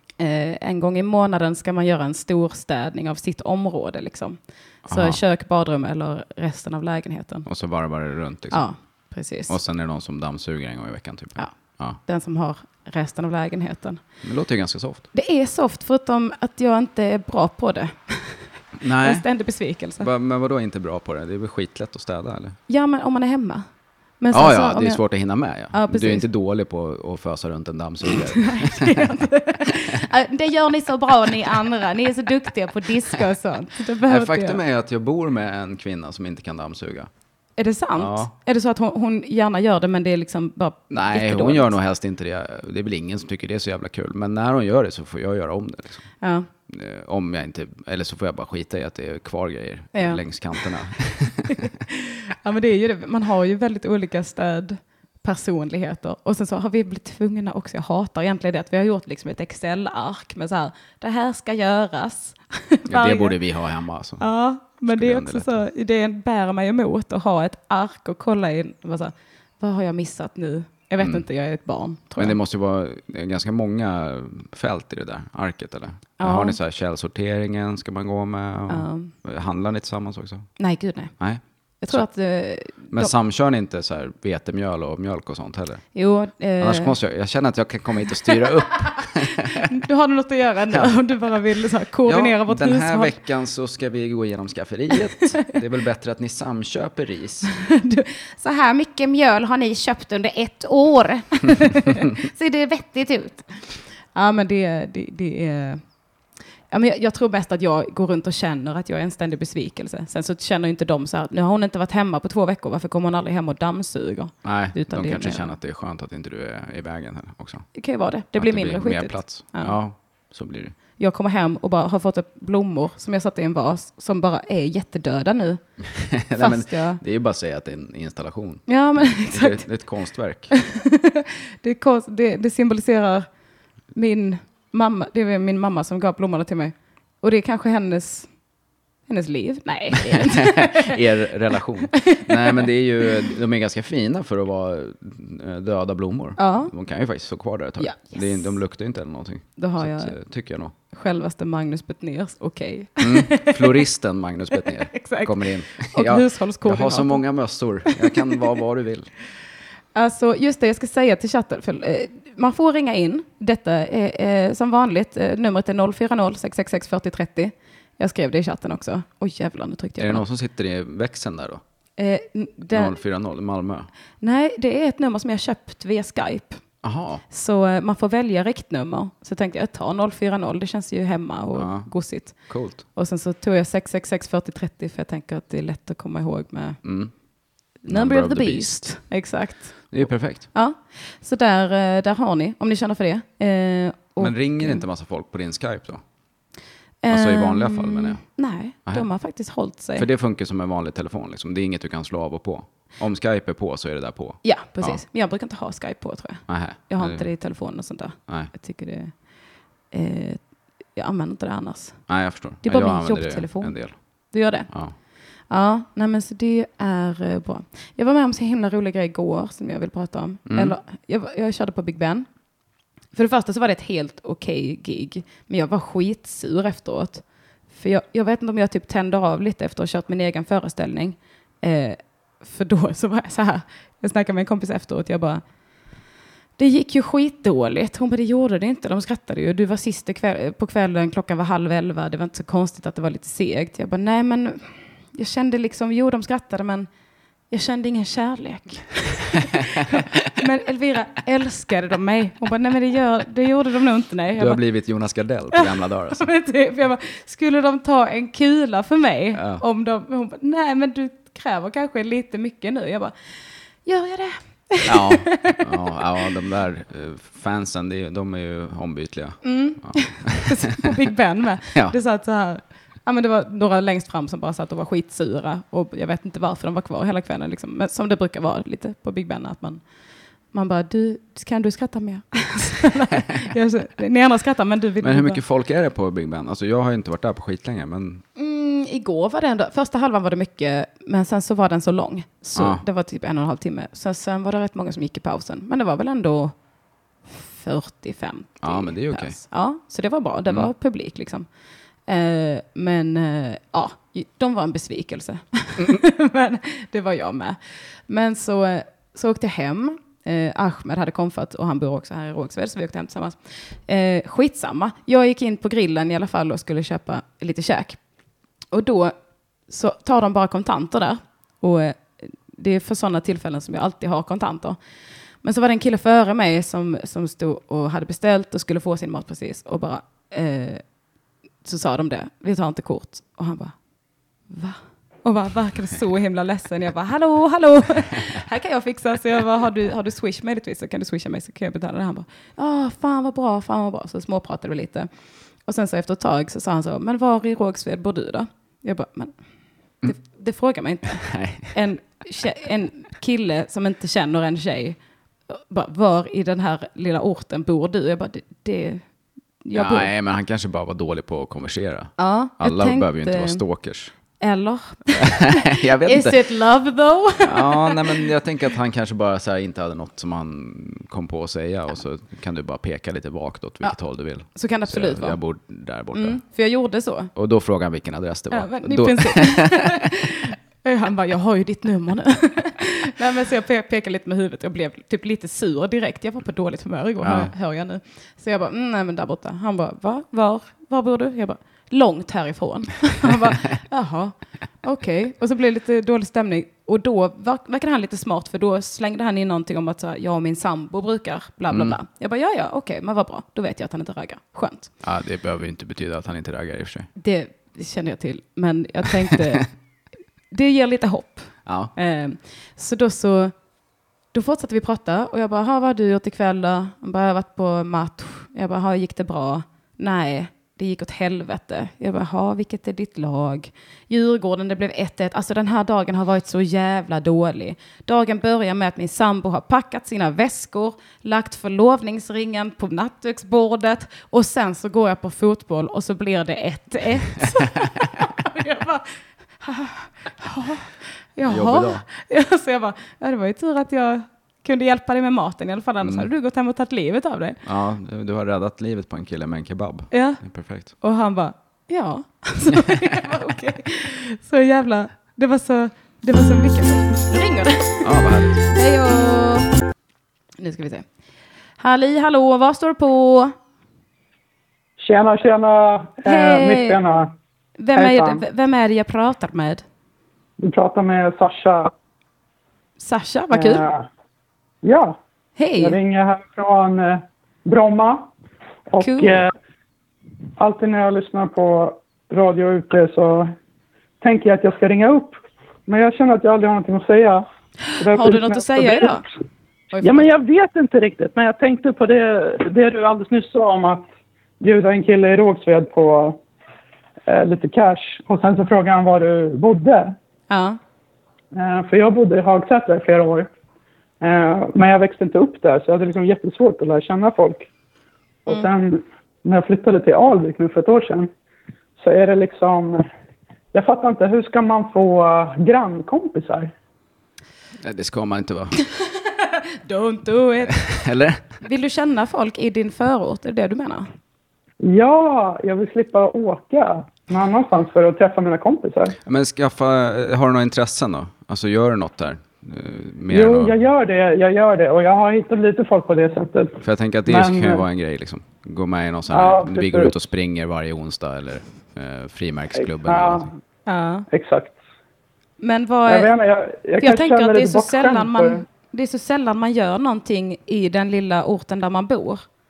Eh, en gång i månaden ska man göra en stor städning av sitt område. Liksom. Så Aha. kök, badrum eller resten av lägenheten. Och så varvar det runt liksom. Ja, precis. Och sen är det någon som dammsuger en gång i veckan typ. Ja. ja. Den som har resten av lägenheten. Det låter ju ganska soft. Det är soft förutom att jag inte är bra på det. En Nej. ständig besvikelse. Va, men vadå inte bra på det? Det är väl skitlätt att städa eller? Ja, men om man är hemma. Men sen Ja, så ja, om det är jag- svårt att hinna med. Ja, Ja. du är precis. inte dålig på att fösa runt en dammsugare. Eh, Det gör ni så bra ni andra. Ni är så duktiga på disco och sånt. Det behöver Nej, inte Faktum jag. är att jag bor med en kvinna som inte kan dammsuga. Är det sant? Ja. Är det så att hon, hon gärna gör det, men det är liksom bara Nej, hon jättedåligt? gör nog helst inte det. Det är väl ingen som tycker det är så jävla kul. Men när hon gör det så får jag göra om det. Liksom. Ja. Eh, Om jag inte, eller så får jag bara skita i att det är kvar grejer Ja. längs kanterna. ja, men det är ju det. Man har ju väldigt olika stöd personligheter. Och sen så har vi blivit tvungna också, jag hatar egentligen det, att vi har gjort liksom ett Excel-ark med så här, det här ska göras. Ja, det Varje- borde vi ha hemma. Alltså. Ja, men det Skulle är också så, underlätta. det bär mig emot att ha ett ark och kolla in, vad, så här, vad har jag missat nu? Jag vet inte, jag är ett barn. Tror Mm. Men det jag. måste ju vara ganska många fält i det där arket, eller? Ja. Har ni så här källsorteringen ska man gå med? Och Handlar ni tillsammans också? Nej, gud nej. Nej. Jag tror Så- att... Eh, Men de- samkör ni inte så här vetemjöl och mjölk och sånt heller? Jo, eh, Annars måste jag, jag känner att jag kan komma hit och styra upp. du har något att göra nu om du bara vill så här, koordinera vårt den här hushåll. veckan så ska vi gå igenom skafferiet. Det är väl bättre att ni samköper ris. Du, så här mycket mjöl har ni köpt under ett år. Ser det vettigt ut? Ja, men det, det, det är... Ja, men jag, jag tror mest att jag går runt och känner att jag är en ständig besvikelse. Sen så känner ju inte de så här, nu har hon inte varit hemma på två veckor, varför kommer hon aldrig hem och dammsuger? Nej, Utan det de är kanske mer- känner att det är skönt att inte du är i vägen här också. Det kan ju vara det. Det att blir mindre blir mer skitigt. plats. Ja. Ja. så blir det. Jag kommer hem och bara har fått upp blommor som jag satte i en vas som bara är jättedöda nu. Nej, men Fast jag... det är ju bara att säga att det är en installation. Ja, men Det är exakt. ett, ett konstverk. Det, är konst- det, det symboliserar min mamma, det är min mamma som gav blommorna till mig. Och det är kanske hennes, hennes liv. Nej, det är det inte. er relation. Nej, men det är ju, de är ganska fina för att vara eh, döda blommor. Ja. De kan ju faktiskt stå kvar där ett tag. Ja, yes. det är, de luktar ju inte eller någonting. Då har Så jag att, eh, tycker jag nog. självaste Magnus Betnérs, okej. Mm. Floristen Magnus Betnér Exakt. kommer in. Och jag, jag hushållskoordinator. har så många mössor. Jag kan vara vad du vill. Alltså, just det, jag ska säga till chatten, för, eh, man får ringa in. Detta är eh, som vanligt, eh, numret är 040 666 4030. Jag skrev det i chatten också. Oj jävlar, nu tryckte Är det jag på någon som sitter i växeln där då? den. Eh, n- den. 040 Malmö. Nej, det är ett nummer som jag köpt via Skype. Aha. Så eh, man får välja riktnummer. Så tänkte jag, jag tar 040, det känns ju hemma och Ja. gosigt. coolt. Och sen så tog jag 666 4030 för jag tänker att det är lätt att komma ihåg med Mm. Number, of, the beast. Exakt. Det är ju perfekt. Ja, så där, eh, där har ni, om ni känner för det. Eh, och- Men ringer inte massa folk på din Skype då? alltså i vanliga fall, menar jag. ehm, Nej, Nej. de har faktiskt hållit sig. För det funkar som en vanlig telefon liksom. Det är inget du kan slå av och på. Om Skype är på så är det där på. Ja, precis. Men jag brukar inte ha Skype på tror jag. Nähä. Jag har Eller- inte det i telefonen och sånt där. Nej, Jag tycker det... Eh, jag använder inte det annars. nej jag förstår. Det är bara jag min använder det jobbtelefon. En del. Du gör det? Ja. Ja, nej men så det är eh, bra. Jag var med om så himla rolig grej igår som jag vill prata om. Eller, jag, var- jag körde på Big Ben. För det första så var det ett helt okej gig, men jag var skitsur efteråt. För jag, jag vet inte om jag typ tände av lite efter att ha kört min egen föreställning. Eh, för då så var jag så här, jag snackade med en kompis efteråt, jag bara, det gick ju skitdåligt. Hon bara, det gjorde det inte. De skrattade ju. Du var sist i kväll, eh, på kvällen, klockan var halv elva. Det var inte så konstigt att det var lite segt. Jag bara, nej men jag kände liksom, jo de skrattade men jag kände ingen kärlek. men Elvira älskade de mig. Hon bara, nej men det, gör, det gjorde de nog inte. Nej. Du Jag har bara, blivit Jonas Gardell på gamla dagar alltså. men typ, jag bara, skulle de ta en kula för mig? Ja. Om de, hon bara, nej men du kräver kanske lite mycket nu. Jag bara, gör jag det? Ja, ja, ja de där eh, fansen, det är, de är ju ombytliga. Mm. på Big Ben med. Ja. Det satt så här. Ja, men det var några längst fram som bara satt och var skitsura och jag vet inte varför de var kvar hela kvällen. Liksom. Men som det brukar vara lite på Big Ben, att man, man bara, du, kan du skratta mer? Jag så- Ni andra skrattar, men du vill Men hur inte. mycket folk är det på Big Ben? Alltså jag har ju inte varit där på skitlänge, men Mm, igår var det ändå, första halvan var det mycket, men sen så var den så lång. Så Ja. det var typ en och en halv timme. Så sen var det rätt många som gick i pausen. Men det var väl ändå 40-50 Ja, men det är ju pers. okej. Ja, så det var bra. Det var Mm. publik liksom. Eh, men eh, ja, de var en besvikelse. Mm. men det var jag med. Men så, eh, så åkte jag hem. Eh, Ahmed hade komfat och han bor också här i Rågsved så vi åkte hem tillsammans. Eh, skitsamma. Jag gick in på grillen i alla fall och skulle köpa lite käk. Och då så tar de bara kontanter där. Och eh, det är för sådana tillfällen som jag alltid har kontanter. Men så var det en kille före mig som, som stod och hade beställt och skulle få sin mat precis och bara eh, så sa de det, vi tar inte kort. Och han bara, va? Och bara verkade så himla ledsen. Jag bara, hallå, hallå, här kan jag fixa. Så jag bara, har du, har du swish möjligtvis så kan du swisha mig så kan jag betala det. Han bara, ja, fan vad bra, fan vad bra. Så småpratade vi lite. Och sen så efter ett tag så sa han så, men var i Rågsved bor du då? Jag bara, men det, det frågar man inte. Mm. Nej. En, tje- en kille som inte känner en tjej, bara, var i den här lilla orten bor du? Jag bara, det, det jag bor. Nej, men han kanske bara var dålig på att konversera. Ja, jag Alla behöver ju inte tänkte- vara stalkers. Eller? jag vet Is inte. it love though? Ja, nej, men jag tänker att han kanske bara så här, inte hade något som han kom på att säga och så kan du bara peka lite vagt åt vilket håll du vill. Så kan det absolut så jag, vara. jag bor där borta. Mm, för jag gjorde så. Och då frågade han vilken adress det var. Ja, men i då, princip. Han bara, jag har ju ditt nummer nu. Nej, men så jag pe- pekade lite med huvudet. Jag blev typ lite sur direkt. Jag var på dåligt humör igår, Ja. hör, hör jag nu. Så jag bara, mm, nej men där borta. Han bara, va? Var? Var bor du? Jag bara, långt härifrån. Han bara, jaha, okej. Och så blev det lite dålig stämning. Och då verk- verkade han lite smart, för då slängde han in någonting om att så här, jag och min sambo brukar bla Mm. bla bla. Jag bara, ja ja, okej, men vad bra. Då vet jag att han inte raggar. Skönt. ja, det behöver ju inte betyda att han inte raggar i och för sig. Det känner jag till, men jag tänkte, det ger lite hopp. Ja. Eh, Så då så, då fortsatte vi prata och jag bara, "Ha, vad har du gjort ikväll då? Han bara, jag har varit på match. Jag bara, "Ha, gick det bra? Nej, det gick åt helvete. Jag bara, "Ha, vilket är ditt lag? Djurgården, det blev 1-1. Alltså den här dagen har varit så jävla dålig. Dagen börjar med att min sambo har packat sina väskor, lagt förlovningsringen på nattduksbordet och sen så går jag på fotboll och så blir det 1-1. jag bara, Jobbig Jaha. dag. Ja, så jag bara, ja, det var ju tur att jag kunde hjälpa dig med maten i alla fall, annars Mm. hade du gått hem och tagit livet av dig. ja, du du har räddat livet på en kille med en kebab. Ja. Det är perfekt. Och han bara, ja. Så, jag bara, okej. så jävla, det var så, det var så mycket. Nu ringer det. Ja, vad härligt. Hej då. Nu ska vi se. Halli hallå, vad står det på? Tjena, tjena! Hej. Eh, mitt tjena. Vem är, Hejsan. det- vem är det jag pratar med? Du pratar med Sasha. Sasha, vad kul. Eh, ja, jag Hej. ringer här från eh, Bromma. Och Cool. eh, alltid när jag lyssnar på radio ute så tänker jag att jag ska ringa upp. Men jag känner att jag aldrig har någonting att säga. Så därför Har du något att lyssnar jag på säga dig. idag? Oj, Ja, men jag vet inte riktigt. Men jag tänkte på det, det du alldeles nyss sa om att bjuda en kille i Rågsved på eh, lite cash. Och sen så frågade han var du bodde. Ja. Eh, För jag bodde i Hagsätra i flera år. Eh, Men jag växte inte upp där så jag hade liksom jättesvårt att lära känna folk. Och Mm. sen när jag flyttade till Alvik nu för ett år sedan så är det liksom... Jag fattar inte, hur ska man få eh, grannkompisar? Nej, Det ska man inte vara. Don't do it. Eller? Vill du känna folk i din förort? Är det det du menar? Ja, jag vill slippa åka någon annanstans för att träffa mina kompisar. Men skaffa, har du några intressen då? Alltså gör du något där? Eh, Mer än Jo, att- jag gör det, jag gör det och jag har hittat lite folk på det sättet. För jag tänker att det Men, kan ju eh, vara en grej liksom. Gå med i någon sån här, Ja, vi går precis. ut och springer varje onsdag eller eh, frimärksklubben eller Ja, någonting. Ja. exakt. Men vad... Jag, menar, jag, jag, För jag kanske tänker känner att det är, lite så bortskämd sällan för- man, det är så sällan man gör någonting i den lilla orten där man bor.